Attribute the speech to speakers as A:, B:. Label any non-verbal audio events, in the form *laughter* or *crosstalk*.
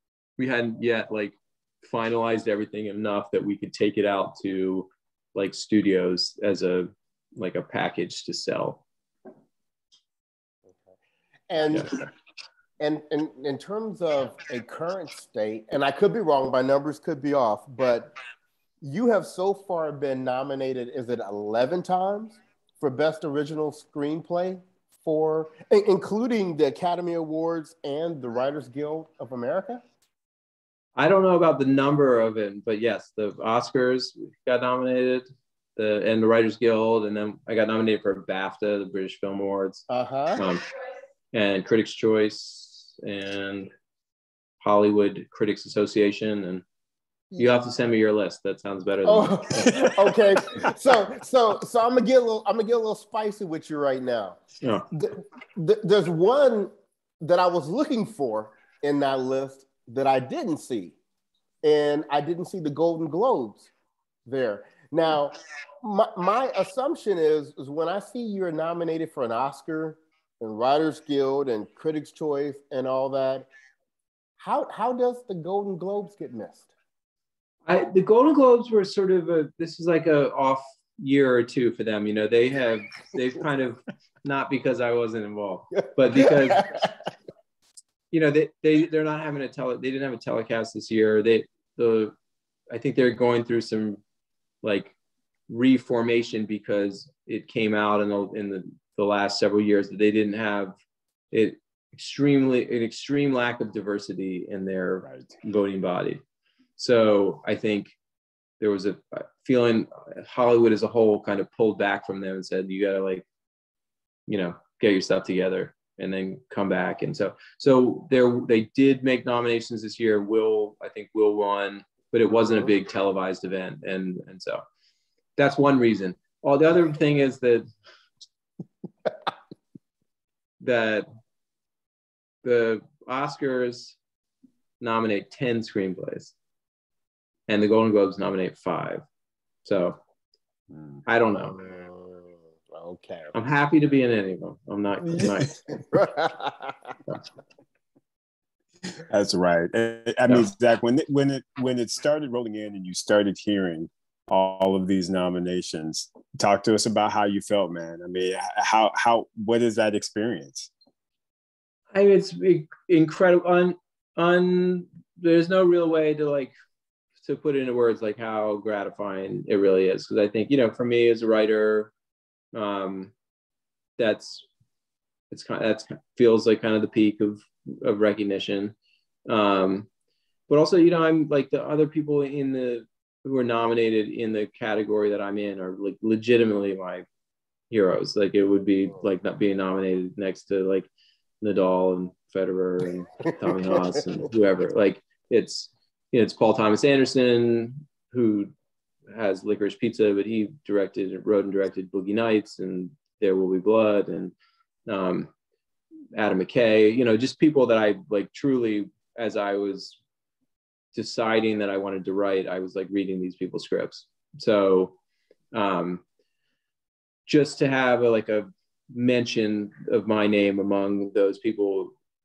A: we hadn't yet like finalized everything enough that we could take it out to like studios as a like a package to sell.
B: And
A: Yeah.
B: and and in terms of a current state, and I could be wrong, my numbers could be off, but you have so far been nominated, is it 11 times for Best Original Screenplay for including the Academy Awards and the Writers Guild of America?
A: I don't know about the number of it, but yes, the Oscars got nominated, the and the Writers Guild, and then I got nominated for BAFTA, the British Film Awards,
B: Uh-huh.
A: um, and Critics' Choice, and Hollywood Critics Association, and you have to send me your list. That sounds better. Than
B: Oh, *laughs* okay. So, so, so I'm gonna get a little. I'm gonna get a little spicy with you right now.
A: Yeah.
B: Th- th- there's one that I was looking for in that list that I didn't see, and I didn't see the Golden Globes there. Now, my, my assumption is is when I see you're nominated for an Oscar and Writers Guild and Critics' Choice and all that, how how does the Golden Globes get missed?
A: I, the Golden Globes were sort of a this is like a off year or two for them. You know, they have they've *laughs* kind of not because I wasn't involved, but *laughs* because you know they they they're not having a tele they didn't have a telecast this year. They the I think they're going through some like reformation because it came out in the in the, the last several years that they didn't have it extremely an extreme lack of diversity in their
C: Right.
A: voting body. So I think there was a feeling Hollywood as a whole kind of pulled back from them and said, you gotta like, you know, get your stuff together and then come back. And so so there they did make nominations this year. Will I think Will won, but it wasn't a big televised event. And and so that's one reason. Well, the other thing is that that the Oscars nominate 10 screenplays and the Golden Globes nominate five. So
C: Mm.
A: I don't know.
B: Okay.
A: I'm happy to be in any of them. I'm not, I'm not *laughs*
C: That's right. I mean. Zach, when it, when it when it started rolling in and you started hearing all of these nominations, talk to us about how you felt, man. I mean, how how what is that experience?
A: I mean, it's incredible. On on there's no real way to like to put into words like how gratifying it really is because I think you know for me as a writer, um, that's it's kind that's feels like kind of the peak of of recognition. Um, but also you know I'm like the other people in the who are nominated in the category that I'm in are like legitimately my heroes. Like it would be like not being nominated next to like Nadal and Federer and *laughs* Tommy Haas and whoever. Like it's you know, it's Paul Thomas Anderson who has Licorice Pizza, but he directed, wrote and directed Boogie Nights and There Will Be Blood and um, Adam McKay. You know, just people that I like truly, as I was deciding that I wanted to write, I was like reading these people's scripts. So um, just to have a, like a mention of my name among those people